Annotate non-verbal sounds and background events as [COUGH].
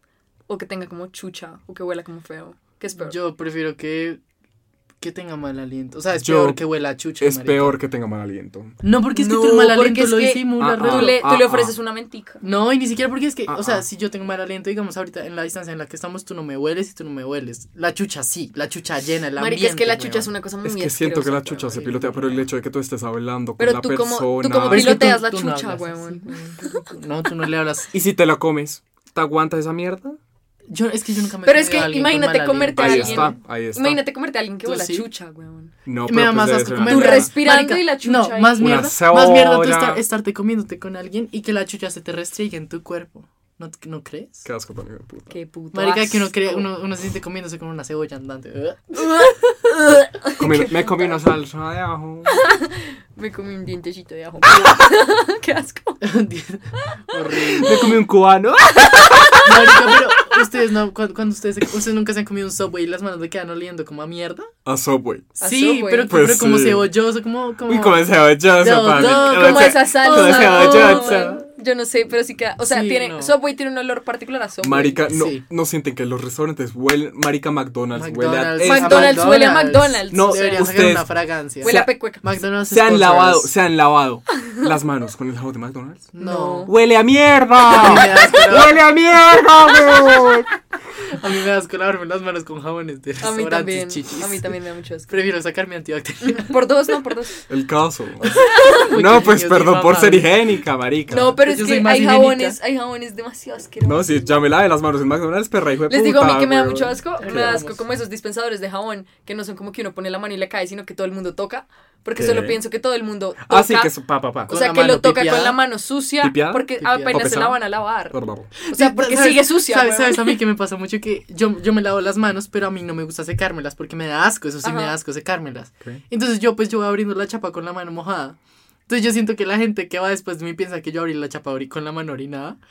¿O que tenga como chucha? ¿O que huela como feo? ¿Qué es peor? Yo prefiero que, que tenga mal aliento. O sea, es Yo- peor que huela a chucha. es marica. peor que tenga mal aliento. No, porque es que No, tú el mal porque aliento es lo que- disimulas. Ah, re ah. tú le, tú ah, le ah. ofreces una mentica. No, y ni siquiera porque es que, Ah, o sea, ah. si yo tengo mal aliento, digamos ahorita en la distancia en la que estamos, tú no me hueles y tú no me hueles. La chucha sí, la chucha llena, el Marica, es que la ambiente, chucha es weón. una cosa muy Es que siento que asquerosa, la chucha se huevón. pilotea, pero el hecho de que tú estés hablando con Pero la tú persona. como- tú como Pero Ah, es que tú- piloteas la tú no chucha, hablas así, weón. [LAUGHS] No, tú no le hablas. ¿Y si te la comes? ¿Te aguantas esa mierda? Yo, es que yo nunca me he Pero es comido que a alguien con imagínate mal comerte a Ahí aliento. alguien. está, ahí está. Imagínate comerte a alguien que Tú huela a sí. chucha, weón. No, me pero da pues más debe asco ser comer. una Tú mierda. respiras respirando y la chucha No, ahí. más Una mierda. Más mierda tú cebolla. estar, estarte comiéndote con alguien y que la chucha se te restriegue en tu cuerpo. ¿No, no crees? Qué asco tan hijo de [LAUGHS] puta. Qué puto Marica, que uno, asco. cree, uno, uno se siente comiéndose con una cebolla andante. [LAUGHS] Comí- me comí una salsa de ajo. Me comí un dientecito de ajo. ¡Ah! [LAUGHS] Qué asco. Horrible. me comí un cubano. Marica, pero ustedes no, cuando, cuando ustedes, ustedes nunca se han comido un subway y las manos le quedan oliendo como a mierda. A Subway. A Sí, Subway. pero, Pues pero como sí. cebolloso, como. como... Uy, como ese ochoso, No, papi. no, Como Como ese- esa como ese salsa. ochoso. oh, yo no sé, pero sí que. O sea, Sí, tiene. no. Subway tiene un olor particular a Subway. Marica, no, Sí. no sienten que los restaurantes huelen. Marica, McDonald's, McDonald's, huele a. Mac- McDonald's huele a McDonald's. No, deberían sacar ustedes- una fragancia. Huele a sea, pecueca. McDonald's Se han sponsors. lavado, se han lavado las manos con el jabón de McDonald's. No. ¡Huele a A mí me [LAUGHS] mierda! da asco lavar- ¡Huele a mierda, weón! a mí me da asco lavarme las manos con jabones de A mí restaurantes también. chichis. A mí también me da mucho asco. Prefiero [LAUGHS] sacarme antibacterial. Por dos, no, por [LAUGHS] dos. El caso. Muy No, pues cariñoso, perdón por mamá. ser higiénica, marica. No, pero es Yo soy que más hay higiénica. jabones, hay jabones demasiado asquerosos. No, si ya me lavé las manos en McDonald's, perra, hijo de Les digo a mí puta, que me da weón. mucho asco, me da asco vamos. como esos dispensadores de jabón que no son como que uno pone la mano y le cae, sino que todo el mundo toca, porque ¿Qué? solo pienso que todo el mundo toca. Ah, sí, que es pa, pa, pa. o Con sea, la que lo mano toca pipiada. con la mano sucia Pipiada, porque pipiada. apenas se Popesada. la van a lavar. Perdón. [LAUGHS] O sea, porque ¿Sabes- sigue sucia. ¿sabes, weón. sabes a mí que me pasa mucho que yo, yo me lavo las manos, pero a mí no me gusta secármelas porque me da asco, eso sí me Ajá. da asco secármelas. Ok. Entonces yo pues yo voy abriendo la chapa con la mano mojada. Entonces yo siento que la gente que va después de mí piensa que yo abrí la chapa ori- con la mano orinada.